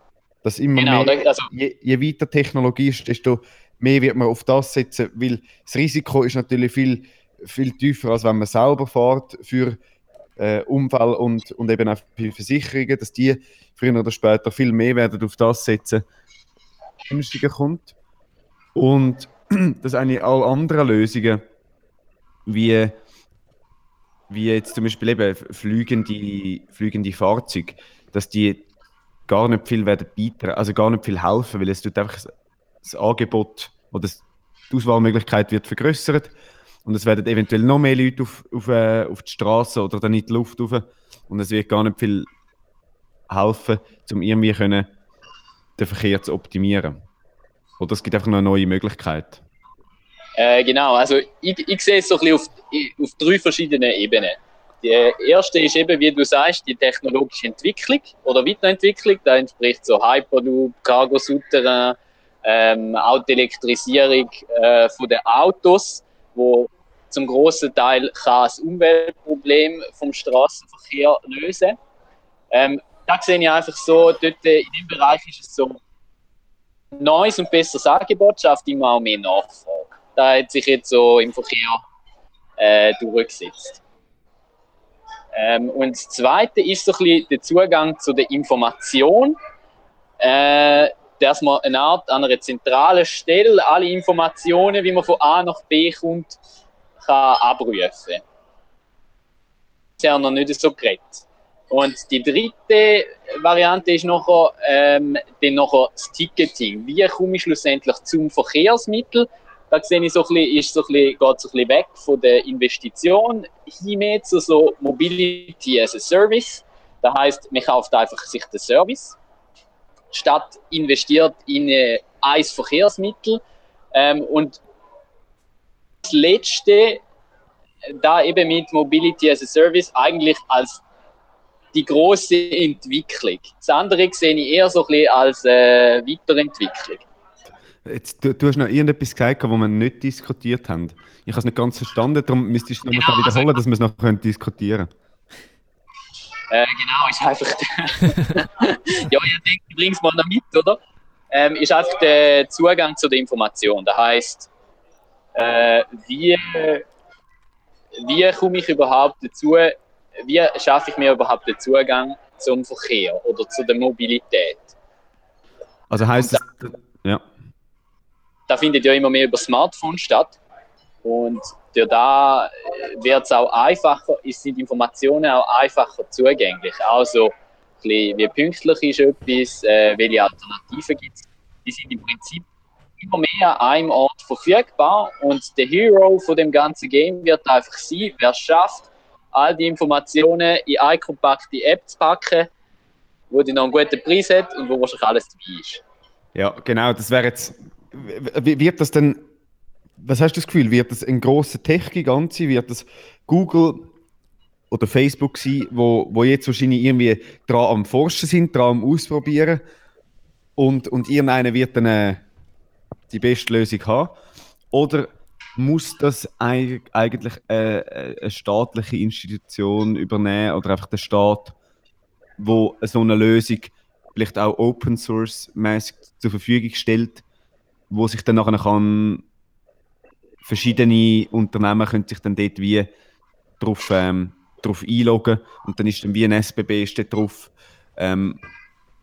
Dass immer Genau, mehr, also je, je weiter Technologie ist, desto mehr wird man auf das setzen, weil das Risiko ist natürlich viel, viel tiefer, als wenn man selber fährt für äh, Unfall und, und eben auch für Versicherungen, dass die früher oder später viel mehr werden auf das setzen, günstiger kommt. Und dass eigentlich alle anderen Lösungen, wie, wie jetzt zum Beispiel eben fliegende, fliegende Fahrzeuge, dass die gar nicht viel werden beitragen, also gar nicht viel helfen, weil es tut einfach das Angebot oder die Auswahlmöglichkeit wird vergrößert und es werden eventuell noch mehr Leute auf, auf, äh, auf die Straße oder dann in die Luft rauf und es wird gar nicht viel helfen, um irgendwie können, den Verkehr zu optimieren. Oder es gibt einfach noch eine neue Möglichkeit. Äh, genau, also ich, ich sehe es so ein bisschen auf, auf drei verschiedenen Ebenen. Die erste ist eben, wie du sagst, die technologische Entwicklung oder Weiterentwicklung. Da entspricht so Hyperloop, Cargo Souterrain, ähm, auch die Elektrisierung äh, von Autos, wo zum großen Teil das Umweltproblem vom Straßenverkehr lösen. Ähm, da sehe ich einfach so, dort in dem Bereich ist es so, neues und besseres Angebot schafft immer auch mehr Nachfrage. Da hat sich jetzt so im Verkehr äh, durchgesetzt. Ähm, und das Zweite ist so ein bisschen der Zugang zu der Information, äh, dass man eine Art an einer zentralen Stelle alle Informationen, wie man von A nach B kommt, kann abrufen. Das ist ja noch nicht so geredet. Und die dritte Variante ist nachher, ähm, dann nachher das Ticketing. Wie komme ich schlussendlich zum Verkehrsmittel? Da sehe ich so ein bisschen, ist so ein bisschen, geht so ein bisschen weg von der Investition hin zu so Mobility as a Service. Das heißt, man kauft einfach sich den Service, statt investiert in äh, ein Verkehrsmittel. Ähm, und das Letzte, da eben mit Mobility as a Service eigentlich als die große Entwicklung. Das andere sehe ich eher so ein bisschen als äh, Weiterentwicklung. Jetzt, du, du hast noch irgendetwas gesagt, wo wir nicht diskutiert haben. Ich habe es nicht ganz verstanden, darum müsstest du nochmal genau, wiederholen, also, dass wir es noch können diskutieren äh, Genau, ist einfach. ja, ich denke, ich bringe es mal noch mit, oder? Ähm, ist einfach der Zugang zu der Information. Das heißt, äh, wie, wie komme ich überhaupt dazu, wie schaffe ich mir überhaupt den Zugang zum Verkehr oder zu der Mobilität? Also heißt es, ja. Da findet ja immer mehr über Smartphone statt und durch da wird es auch einfacher, sind Informationen auch einfacher zugänglich. Also wie pünktlich ist etwas, äh, welche Alternativen gibt es. Die sind im Prinzip immer mehr an einem Ort verfügbar und der Hero von dem ganzen Game wird einfach sein, wer es schafft, all die Informationen in eine kompakte App zu packen, wo die noch einen guten Preis hat und wo wahrscheinlich alles dabei ist. Ja, genau, das wäre jetzt. Wird das denn, was hast du das Gefühl, wird das ein grosser Tech-Gigant sein? Wird das Google oder Facebook sein, wo, wo jetzt wahrscheinlich irgendwie dran am Forschen sind, dran am Ausprobieren und, und irgendeiner wird dann äh, die beste Lösung haben? Oder muss das eigentlich äh, äh, eine staatliche Institution übernehmen oder einfach der Staat, wo so eine Lösung vielleicht auch Open Source mäßig zur Verfügung stellt, wo sich dann nachher kann verschiedene Unternehmen können sich dann dort wie drauf, ähm, drauf einloggen und dann ist dann wie ein SBB steht drauf. Ähm,